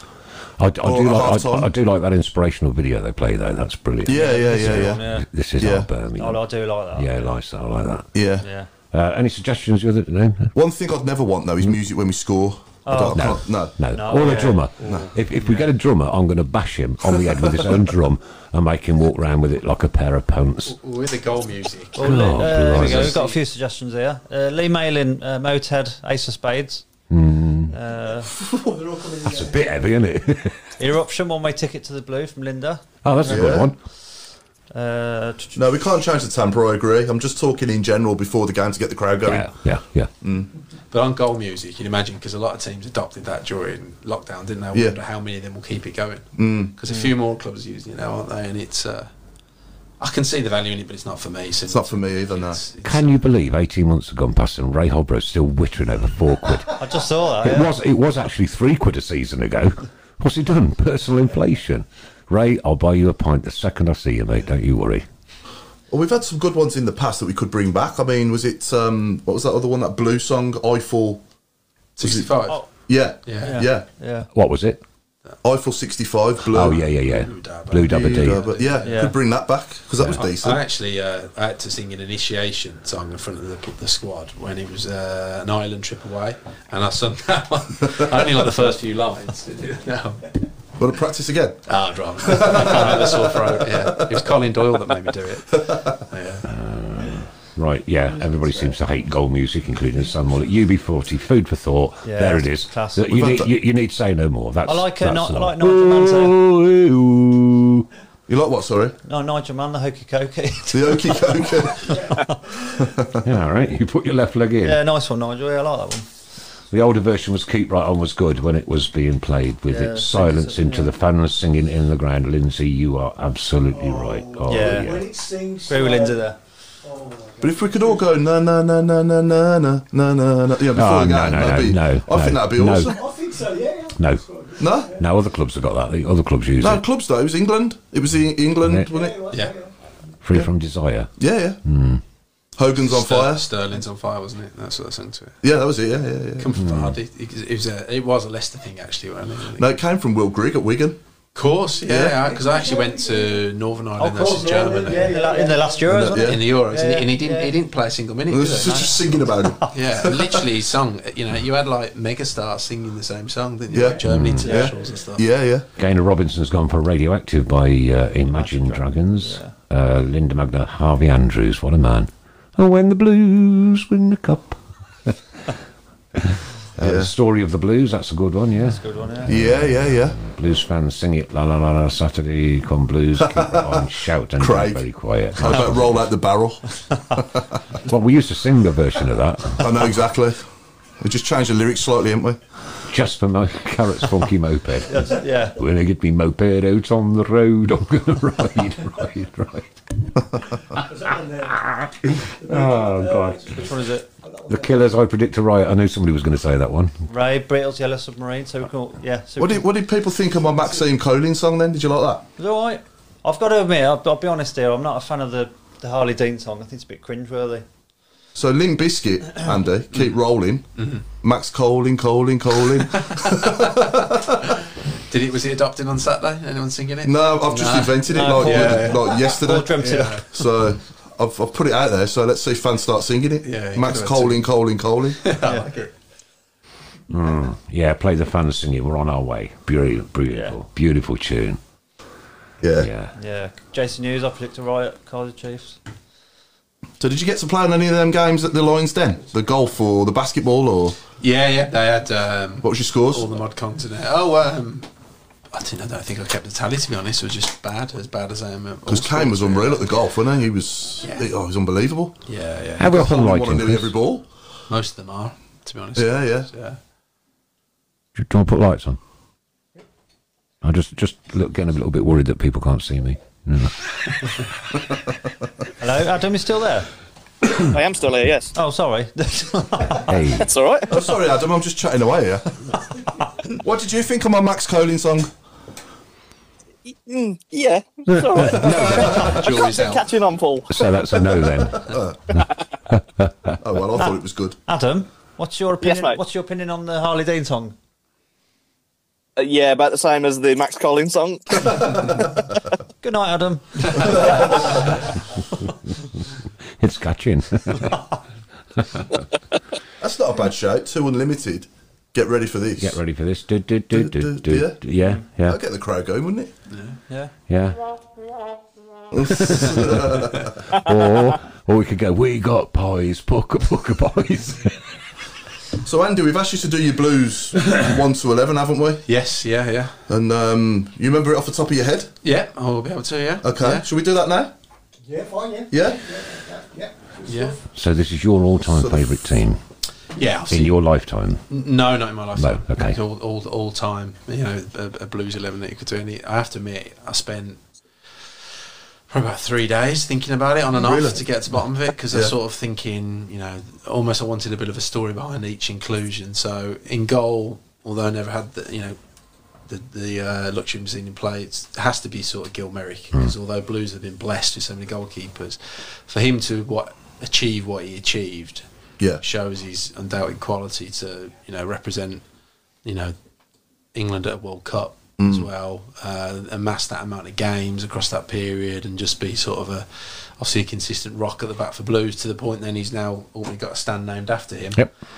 I, I do Or at like half-time. I, I do like that inspirational video they play though. That's brilliant. Yeah, yeah, yeah, Yeah. yeah. This is Yeah. our Birmingham. Oh, I do like that. yeah, lifestyle like that. Yeah. Yeah. Uh, any suggestions? You other no, One thing I'd never want though is music when we score. I don't- I no, can't- no. no, No, or yeah. a drummer. If, if we get a drummer, I'm going to bash him on the head with his own drum and make him walk around with it like a pair of pants. With the goal music. Oh, Lee- Oh, uh, there we blimey. go. We've got a few suggestions here. Uh, Lee Malin, uh, Moted, Ace of Spades. Uh, They're all coming in It's a there. bit heavy, isn't it? Eruption, One Way Ticket to the Blue from Linda. oh, that's a good Yeah. one. Uh, t- t- No, we can't change the tempo. I agree. I'm just talking in general before the game to get the crowd going. Yeah, yeah, yeah. Mm. But on goal music, you'd imagine, because a lot of teams adopted that during lockdown, didn't they? I Yeah. Mm. wonder how many of them will keep it going. Because a few more clubs use it now, aren't they? And it's. Uh, I can see the value in it, but it's not for me. So It's not for me either. No. It's, it's- Can you believe 18 months have gone past and Ray Hobro's still wittering over four quid? I just saw that. It Yeah. was it was actually three quid a season ago. What's he done? Personal inflation. Ray, I'll buy you a pint the second I see you, mate. Don't you worry. Well, we've had some good ones in the past that we could bring back. I mean, was it um, what was that other one? That blue song, Eiffel. 65. Oh. Yeah, Yeah. yeah, yeah. Yeah. What was it? Eiffel '65 Uh, blue. Oh yeah, yeah, yeah. Blue Dabba. Blue Dabba Yeah, D. but yeah, Yeah. could bring that back because that was I- decent. I, actually uh, I had to sing an initiation song in front of the, the squad when it was uh, an island trip away, and I sung that one. I only like the first few lines. no, Want to practice again? ah, drama. I can't have a sore throat. Yeah, it was Colin Doyle that made me do it. Yeah. Right, yeah. Everybody seems to hate goal music, including Sam Mullet. UB40, food for thought. Yeah, there it is. class. That- You We've need, had you, you need say no more. That's I like, uh, that's Ni- the one. I like Nigel Mansell. Ooh, ooh, ooh. You like what? Sorry, No, Nigel Mann, the Hokey Cokey. the Okie Cokie. Yeah, all right. You put your left leg in. yeah, nice one, Nigel. Yeah, I like that one. The older version was Keep Right On was good when it was being played with Yeah, its six, silence seven, into yeah. the fans singing in the ground. Lindsay, you are absolutely right. Oh, Yeah. yeah. When it sings. Very well slow- into there. Oh my God. but if we could all go na na na na na na na na na, na, yeah, before Oh, the game, no, no, that'd no, be, no, I think no, that'd be no. awesome. I think so, yeah. No. It's quite good. No, Now other clubs have got that. The other clubs use no it. clubs though. It was England. It was E- England, Yeah. wasn't Yeah, it? right, Yeah. Free from desire. Yeah, yeah. Hmm. Hogan's on Ster- fire. Sterling's on fire, wasn't it? That's what I sung to it. Yeah, that was it. Yeah, yeah, yeah. Come from hard. It, it was a it was a Leicester thing actually. Wasn't it? I think. Hmm. No, it came from Will Grigg at Wigan. Of course, yeah, Yeah. because I actually went to Northern Ireland course, versus Germany. In the, la- in the last Euros, wasn't Yeah. In the Euros, and, Yeah, he, and he didn't. yeah. He didn't play a single minute. It was did just, he? just singing about it. Yeah, literally sung. You know, you had like megastars singing the same song, didn't you? Yeah. Hmm. Like German Yeah, internationals and stuff. yeah, yeah. Gaynor Robinson's gone for Radioactive by uh, Imagine Dragons. Uh, Linda Magna, Harvey Andrews. What a man. And when the blues win the cup. Uh, Yeah. The story of the blues, that's a good one, yeah. it? Good one, yeah. Yeah, yeah, yeah. Blues fans sing it, la la la la, Saturday, come blues, keep it on, shout, and Craig. be very quiet. How about roll out the barrel? Well, we used to sing a version of that, I know exactly. We just changed the lyrics slightly, haven't we? just for my Carrot's funky moped. Yeah. yeah. When I get me moped out on the road, I'm gonna ride, ride, ride. There's that one there. Oh God! Which one is it? The Killers, I predict a riot. I knew somebody was going to say that one. Ray Brittle's Yellow Submarine. So we can, yeah. So What we did, what did people think of my Maxine Colin song then? Did you like that? It's all right. I've got to admit, I'll, I'll be honest here. I'm not a fan of the, the Harley Dean song. I think it's a bit cringeworthy. So Limp Biscuit, Andy, keep Mm-hmm. rolling. Max Colin, Colin, Colin. Did it? Was it adopted on Saturday? Anyone singing it? No, I've just Nah. invented it No, like, yeah, yeah. like yesterday. Or dreamt it up. So I've, I've put it out there. So let's see if fans start singing it. Yeah, you Max could have Colin, Colin, Colin. I like it. Yeah, play the fans singing. We're on our way. Beautiful, beautiful, Yeah. beautiful tune. yeah. Yeah. Yeah. Jason Hughes, I predict a riot. Kaiser Chiefs. So did you get to play on any of them games at the Lions Den? The golf or the basketball or Yeah, yeah. They had um, what was your scores? all the mod continent. Oh, um, I didn't. I don't think I kept the tally. To be honest, it was just bad. As bad as I am. at all Because Kane was sports, unreal at the golf, wasn't he? He was, Yeah. he- oh, he was unbelievable. really. Yeah, yeah. How often He like won him? nearly Chris? every ball. Most of them are. To be honest. Yeah, yeah. Yeah. Do you want to put lights on? I just just look, getting a little bit worried that people can't see me. Hello, Adam, you still there? I am still here, yes. Oh, sorry. Hey, That's all right. Oh, sorry, Adam, I'm just chatting away here. what did you think of my Max Colin song? Mm, yeah, it's all right. Jury's out. Catching on, Paul. so that's a no then. Oh, well, I thought it was good. Adam, what's your opinion? mate. what's your opinion on the Harley Dean song? Uh, yeah, about the same as the Max Collins song. Good night, Adam. It's catching. That's not a bad shout. Two unlimited. Get ready for this. Get ready for this. Do, do, do, do, do. Yeah, yeah, That'll get the crowd going, wouldn't it? Yeah. yeah. or, or we could go, we got pies, pucker pucker pies. So, Andy, we've asked you to do your blues one to eleven, haven't we? Yes, yeah, yeah. And um, you remember it off the top of your head? Yeah, I'll be able to, yeah. Okay. Yeah. Shall we do that now? Yeah, fine, yeah. Yeah. Yeah, yeah. Yeah, so this is your all-time Sort of- favourite team yeah I've in seen, your lifetime. no, not in my lifetime. No, okay. Like all, all, all time, you know, a, a Blues 11 that you could do. And I have to admit, I spent probably about three days thinking about it on and off Really? to get to the bottom of it because I Yeah. was sort of thinking, you know, almost I wanted a bit of a story behind each inclusion. So in goal, although I never had the, you know, the, the uh, luxury of seeing him play, it has to be sort of Gil Merrick because although Blues have been blessed with so many goalkeepers, for him to what achieve what he achieved Yeah. shows his undoubted quality to you know represent you know England at a World Cup as well, uh, amass that amount of games across that period, and just be sort of a obviously a consistent rock at the back for Blues to the point then he's now already got a stand named after him. Yep.